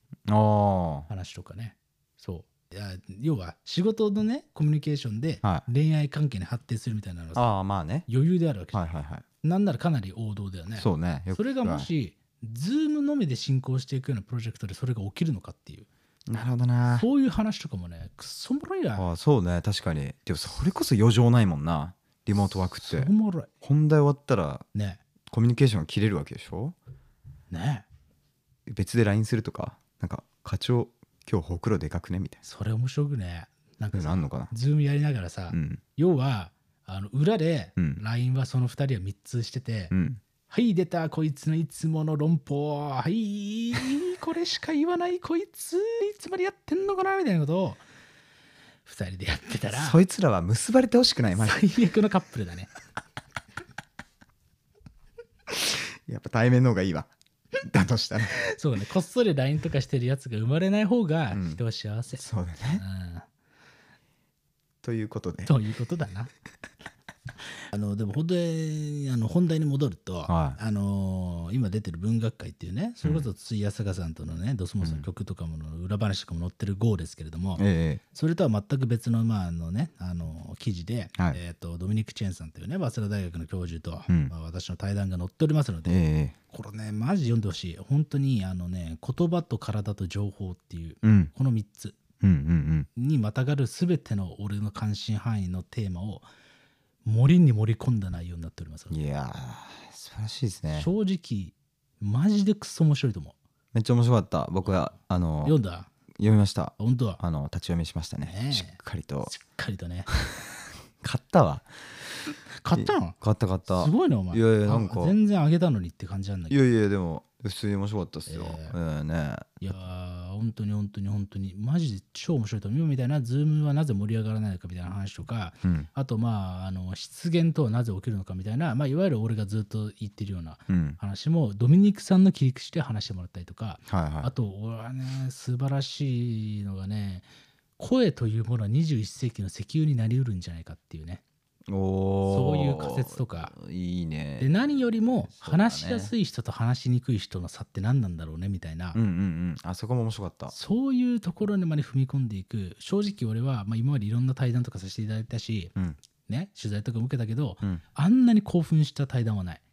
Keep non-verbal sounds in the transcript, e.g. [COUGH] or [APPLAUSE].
あ話とかねそういや要は仕事のねコミュニケーションでは恋愛関係に発展するみたいなのはあさ、ああまあね余裕であるわけじゃん、はいはいはいなんならかなり王道だよねそうねよくそれがもし、Zoom のみで進行していくようなプロジェクトでそれが起きるのかっていうなるほどなそういう話とかもねくっそおもろいなあそうね確かにでもそれこそ余剰ないもんなリモートワークそっうておもろい本題終わったらねコミュニケーションが切れるわけでしょね別で LINE するとかなんか課長今日ほくろでかくねみたいそれ面白くねなんなかそういうのあんのかなズームやりながらさ、うん要はあの裏でうん LINE はその2人は3つしてて、うんはい出たこいつのいつもの論法はいこれしか言わないこいついつまでやってんのかなみたいなことを2人でやってたらそいつらは結ばれてほしくないマジで最悪のカップルだねやっぱ対面の方がいいわ。だとしたら。そうねこっそり LINE とかしてるやつが生まれない方がうん人は幸せ、そうだね。うんということでということだな。 [LAUGHS] あのでも本当にあの本題に戻ると、はいあのー今出てる文学界っていうねそれこそ筒井康隆さんとのねドスモスの曲とかもの裏話とかも載ってる号ですけれども、えそれとは全く別の,、まああのね、あの記事で、はいえー、とドミニク・チェンさんというね早稲田大学の教授と、うんまあ、私の対談が載っておりますのえで、えこれねマジ読んでほしい本当にあのね言葉と体と情報っていうえうんこの3つうんうんにまたがる全ての俺の関心範囲のテーマを森に盛り込んだ内容になっておりますのうんで、いやー素晴らしいですね正直マジでクソ面白いと思めっちゃ面白かった僕はあうの読んだ読みました本当はあの立ち読みしましたねねえしっかりとしっかりと [LAUGHS] ね買ったわ買ったの買った買ったすごいねお前いやいやなんかあ全然あげたのにって感じなんだいけどやいやでも普通に面白かったっすよえええねいやー本当に本当に本当にマジで超面白いと思う今みたいなズームはなぜ盛り上がらないのかみたいな話とかうんあとまああの失言とはなぜ起きるのかみたいな、まあ、いわゆる俺がずっと言ってるようなうん話もドミニクさんの切り口で話してもらったりとかはいはいあと俺はね素晴らしいのがね声というものは21世紀の石油になりうるんじゃないかっていうねおそうーいう仮説とかいいねで何よりもそうだね話しやすい人と話しにくい人の差って何なんだろうねみたいなうんうんうんあそこも面白かったそういうところにまで踏み込んでいく正直俺は、まあ、今までいろんな対談とかさせていただいたし、うんね、取材とかも受けたけどうんあんなに興奮した対談はない